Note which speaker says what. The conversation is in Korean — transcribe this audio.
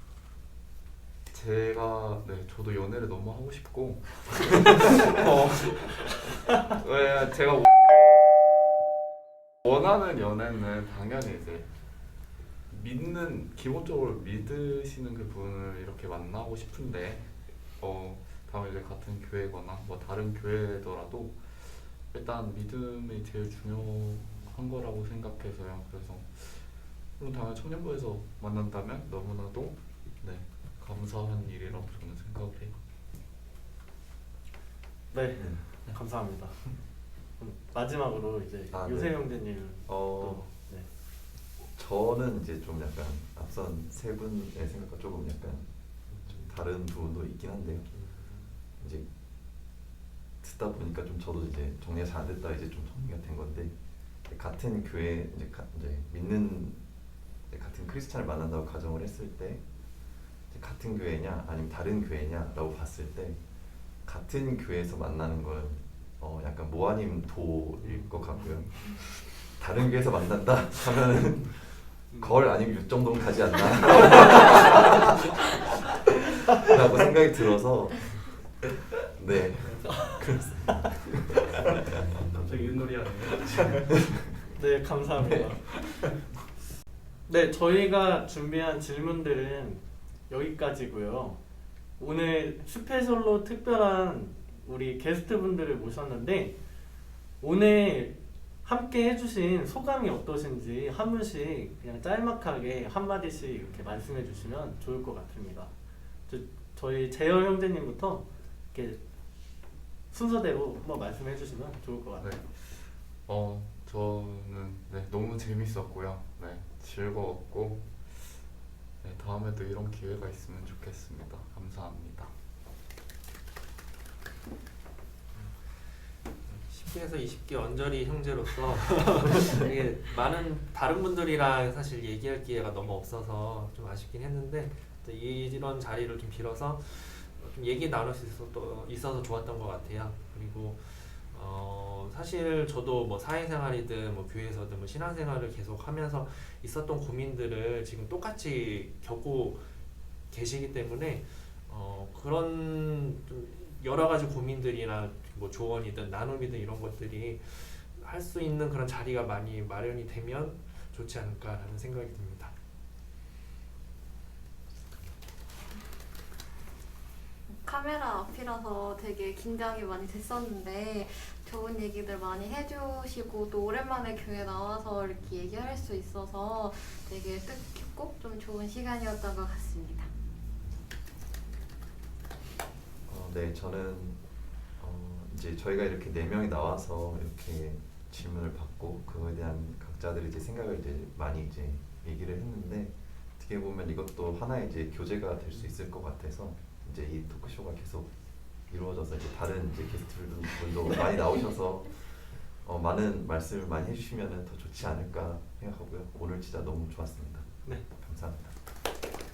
Speaker 1: 제가 네 저도 연애를 너무 하고 싶고. 어, 왜 제가 원- 원하는 연애는 당연히 이제 믿는 기본적으로 믿으시는 그 분을 이렇게 만나고 싶은데 어 다음에 이제 같은 교회거나 뭐 다른 교회더라도 일단 믿음이 제일 중요한 거라고 생각해서요. 그래서 그럼 다음에 청년부에서 만난다면 너무나도 네 감사한 일이라고 저는 생각을 해요.
Speaker 2: 네, 감사합니다. 그럼 마지막으로 이제
Speaker 3: 아,
Speaker 2: 요새
Speaker 3: 네.
Speaker 2: 형제님
Speaker 3: 어
Speaker 2: 또 네.
Speaker 3: 저는 이제 좀 약간 앞선 세 분의 생각과 조금 약간 좀 다른 부분도 있긴 한데요. 이제 듣다 보니까 좀 저도 이제 정리가 잘 안 됐다 이제 좀 정리가 된 건데 같은 교회 이제, 가, 이제 믿는 이제 같은 크리스찬을 만난다고 가정을 했을 때 같은 교회냐 아니면 다른 교회냐라고 봤을 때 같은 교회에서 만나는 건 어, 약간 모아님 도일 것 같고요. 다른 교회에서 만난다 하면은 걸 아니면 6 정도는 가지 않나 라고 생각이 들어서 네 그렇습니다.
Speaker 4: 갑자기 윷놀이하네.
Speaker 2: 네, 감사합니다. 네, 저희가 준비한 질문들은 여기까지고요. 오늘 스페셜로 특별한 우리 게스트분들을 모셨는데 오늘 함께 해주신 소감이 어떠신지 한 분씩 그냥 짤막하게 한 마디씩 이렇게 말씀해 주시면 좋을 것 같습니다. 저, 저희 재열 형제님부터 이렇게 순서대로 한번 말씀해 주시면 좋을 것 같아요.
Speaker 1: 네. 어 저는 네 너무 재밌었고요. 네 즐거웠고 네 다음에도 이런 기회가 있으면 좋겠습니다. 감사합니다.
Speaker 4: 10기에서 20기 언저리 형제로서 되게 많은 다른 분들이랑 사실 얘기할 기회가 너무 없어서 좀 아쉽긴 했는데 또 이런 자리를 좀 빌어서 좀 얘기 나눌 수 있어서 또 있어서 좋았던 것 같아요. 그리고 어 사실 저도 뭐 사회생활이든 뭐 교회에서든 뭐 신앙생활을 계속 하면서 있었던 고민들을 지금 똑같이 겪고 계시기 때문에 어 그런 좀 여러 가지 고민들이나 뭐 조언이든 나눔이든 이런 것들이 할 수 있는 그런 자리가 많이 마련이 되면 좋지 않을까라는 생각이 듭니다.
Speaker 5: 카메라 앞이라서 되게 긴장이 많이 됐었는데 좋은 얘기들 많이 해주시고 또 오랜만에 교회 나와서 이렇게 얘기할 수 있어서 되게 뜻깊고 좀 좋은 시간이었던 것 같습니다.
Speaker 3: 어, 네, 저는 어, 이제 저희가 이렇게 네 명이 나와서 이렇게 질문을 받고 그거에 대한 각자들의 이제 생각을 이제 많이 이제 얘기를 했는데 어떻게 보면 이것도 하나의 이제 교재가 될 수 있을 것 같아서 이제 이 토크쇼가 계속 이루어져서 이제 다른 이제 게스트분들도 많이 나오셔서 어, 많은 말씀을 많이 해주시면 더 좋지 않을까 생각하고요. 오늘 진짜 너무 좋았습니다.
Speaker 2: 네.
Speaker 3: 감사합니다.